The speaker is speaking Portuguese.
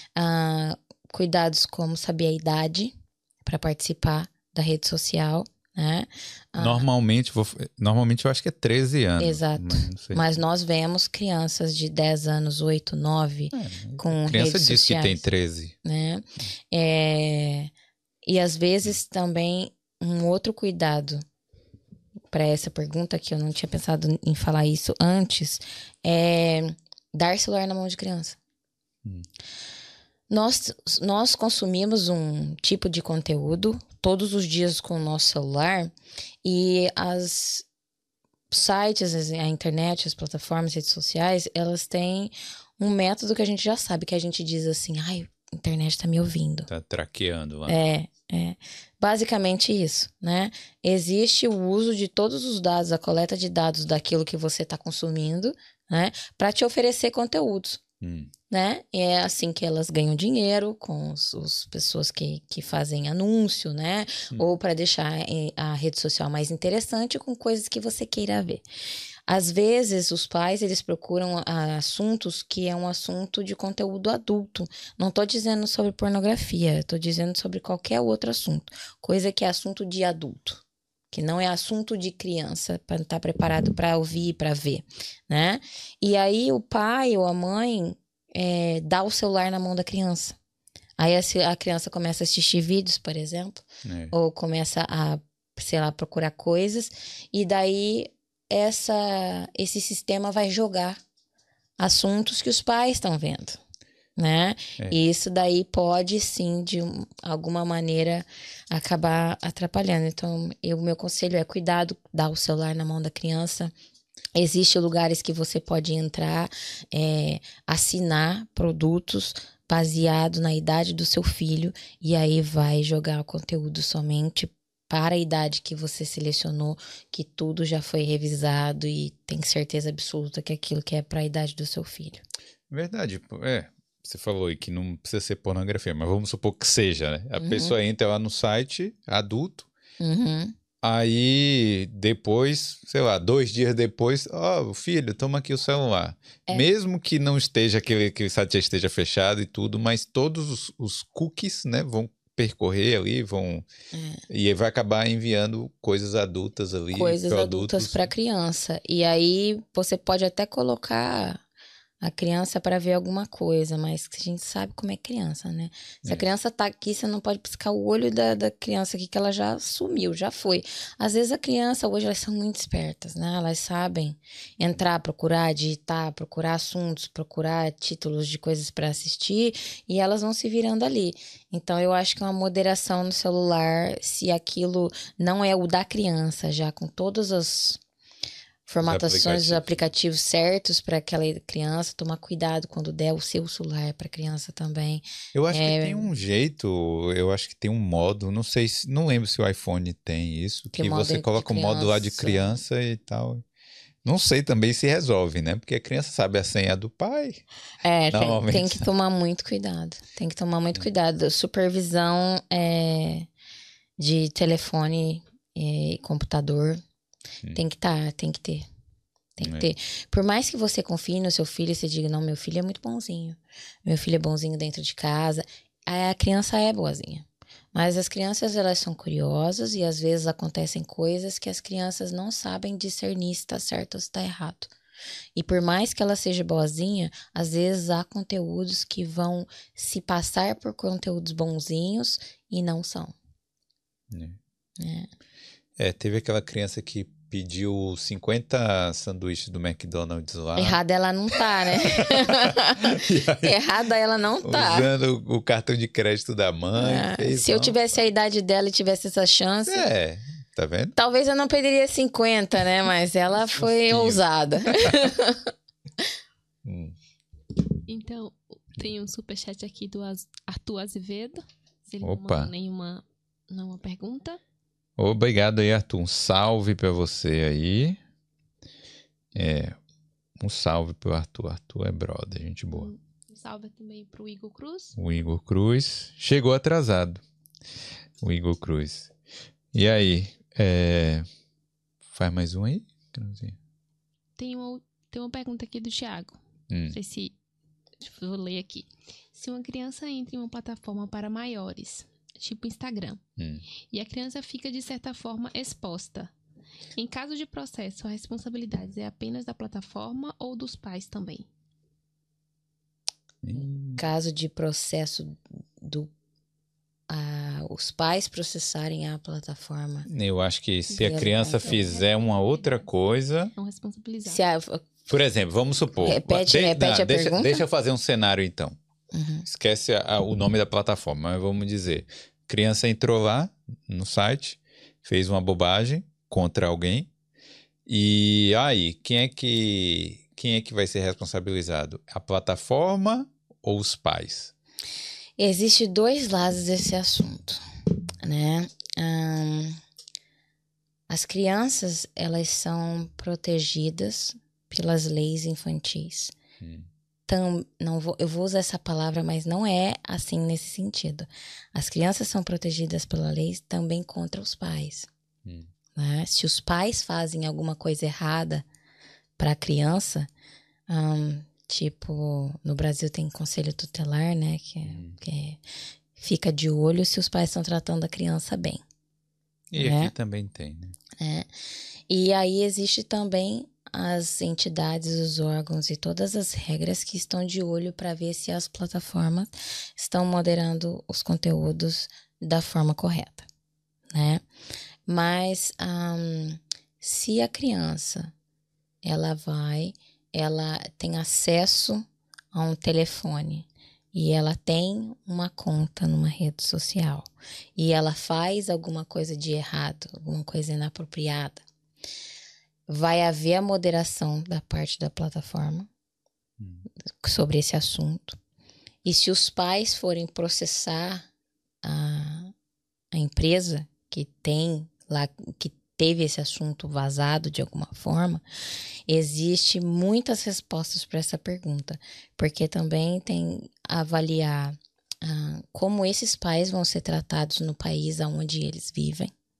Ah, cuidados como saber a idade para participar da rede social, né? Ah, normalmente, vou, normalmente eu acho que é 13 anos. Exato. Mas, mas nós vemos crianças de 10 anos, 8, 9 é, com criança diz sociais, que tem 13. Né? É, e às vezes também um outro cuidado para essa pergunta que eu não tinha pensado em falar isso antes é dar celular na mão de criança. Hum. Nós, nós consumimos um tipo de conteúdo todos os dias com o nosso celular e as sites, a internet, as plataformas, as redes sociais, elas têm um método que a gente já sabe, que a gente diz assim, ai, a internet tá me ouvindo. Tá traqueando lá. É, é. Basicamente isso, né? Existe o uso de todos os dados, a coleta de dados daquilo que você está consumindo, né? Para te oferecer conteúdos. Hum. Né? E é assim que elas ganham dinheiro com as pessoas que, que fazem anúncio, né? Hum. Ou para deixar a rede social mais interessante com coisas que você queira ver. Às vezes, os pais, eles procuram assuntos que é um assunto de conteúdo adulto. Não estou dizendo sobre pornografia, estou dizendo sobre qualquer outro assunto. Coisa que é assunto de adulto que não é assunto de criança, para estar tá preparado para ouvir, para ver, né? E aí o pai ou a mãe é, dá o celular na mão da criança. Aí a, a criança começa a assistir vídeos, por exemplo, é. ou começa a, sei lá, procurar coisas, e daí essa, esse sistema vai jogar assuntos que os pais estão vendo né? É. E isso daí pode sim, de alguma maneira, acabar atrapalhando. Então, o meu conselho é cuidado, dar o celular na mão da criança. Existem lugares que você pode entrar, é, assinar produtos baseado na idade do seu filho e aí vai jogar o conteúdo somente para a idade que você selecionou, que tudo já foi revisado e tem certeza absoluta que aquilo que é para a idade do seu filho. Verdade, é você falou aí que não precisa ser pornografia, mas vamos supor que seja, né? A uhum. pessoa entra lá no site adulto, uhum. aí depois, sei lá, dois dias depois, ó, oh, filho, toma aqui o celular. É. Mesmo que não esteja, aquele, que o site já esteja fechado e tudo, mas todos os, os cookies, né, vão percorrer ali, vão. É. E vai acabar enviando coisas adultas ali. Coisas adultas para criança. E aí você pode até colocar a criança para ver alguma coisa, mas a gente sabe como é criança, né? Se é. a criança tá aqui, você não pode piscar o olho da, da criança aqui, que ela já sumiu, já foi. Às vezes a criança, hoje, elas são muito espertas, né? Elas sabem entrar, procurar, digitar, procurar assuntos, procurar títulos de coisas para assistir e elas vão se virando ali. Então, eu acho que é uma moderação no celular, se aquilo não é o da criança, já com todas as formatações dos aplicativos certos para aquela criança, tomar cuidado quando der o seu celular para a criança também. Eu acho é... que tem um jeito, eu acho que tem um modo, não sei se, não lembro se o iPhone tem isso, que, que você coloca o modo lá de criança e tal. Não sei também se resolve, né? Porque a criança sabe a senha do pai. É, tem, tem, que tomar muito cuidado. Tem que tomar muito cuidado. Supervisão é, de telefone e computador Tem que estar, tá, tem que ter. Tem que é. ter. Por mais que você confie no seu filho e você diga, não, meu filho é muito bonzinho. Meu filho é bonzinho dentro de casa. A criança é boazinha. Mas as crianças, elas são curiosas e às vezes acontecem coisas que as crianças não sabem discernir se está certo ou se está errado. E por mais que ela seja boazinha, às vezes há conteúdos que vão se passar por conteúdos bonzinhos e não são. É. É. É, teve aquela criança que pediu 50 sanduíches do McDonald's lá. Errada ela não tá, né? Errada ela não tá. Usando o cartão de crédito da mãe. Ah, fez, se eu tivesse a idade dela e tivesse essa chance. É, tá vendo? Talvez eu não pediria 50, né? Mas ela foi ousada. hum. Então, tem um superchat aqui do Arthur Azevedo. Se ele Opa. não nenhuma, nenhuma pergunta. Obrigado aí, Arthur. Um salve para você aí. É, um salve pro Arthur. Arthur é brother, gente boa. Um salve também pro Igor Cruz. O Igor Cruz chegou atrasado. O Igor Cruz. E aí, é... faz mais um aí? Tem uma, tem uma pergunta aqui do Thiago. Hum. Não sei se. Vou ler aqui. Se uma criança entra em uma plataforma para maiores, tipo Instagram, hum. e a criança fica de certa forma exposta. Em caso de processo, a responsabilidade é apenas da plataforma ou dos pais também? Hum. Caso de processo do os pais processarem a plataforma. Eu acho que se a criança fizer uma outra coisa. Não responsabilizar. Se a, por exemplo, vamos supor. Repete, de, repete não, a deixa, pergunta. Deixa eu fazer um cenário então. Uhum. Esquece a, a, o nome da plataforma, mas vamos dizer: criança entrou lá no site, fez uma bobagem contra alguém. E aí, quem é que quem é que vai ser responsabilizado? A plataforma ou os pais? Existem dois lados desse assunto, né? as crianças, elas são protegidas pelas leis infantis. Hum. Tam, não vou, eu vou usar essa palavra, mas não é assim nesse sentido. As crianças são protegidas pela lei também contra os pais. Hum. Né? Se os pais fazem alguma coisa errada para a criança, um, Tipo, no Brasil tem conselho tutelar, né? Que, hum. que é, fica de olho se os pais estão tratando a criança bem. E né? aqui também tem, né? É. E aí existe também as entidades, os órgãos e todas as regras que estão de olho para ver se as plataformas estão moderando os conteúdos da forma correta, né? Mas um, se a criança ela vai ela tem acesso a um telefone e ela tem uma conta numa rede social e ela faz alguma coisa de errado, alguma coisa inapropriada, vai haver a moderação da parte da plataforma hum. sobre esse assunto. E se os pais forem processar a, a empresa que tem lá, que teve esse assunto vazado de alguma forma, existe muitas respostas para essa pergunta, porque também tem avaliar ah, como esses pais vão ser tratados no país onde eles vivem.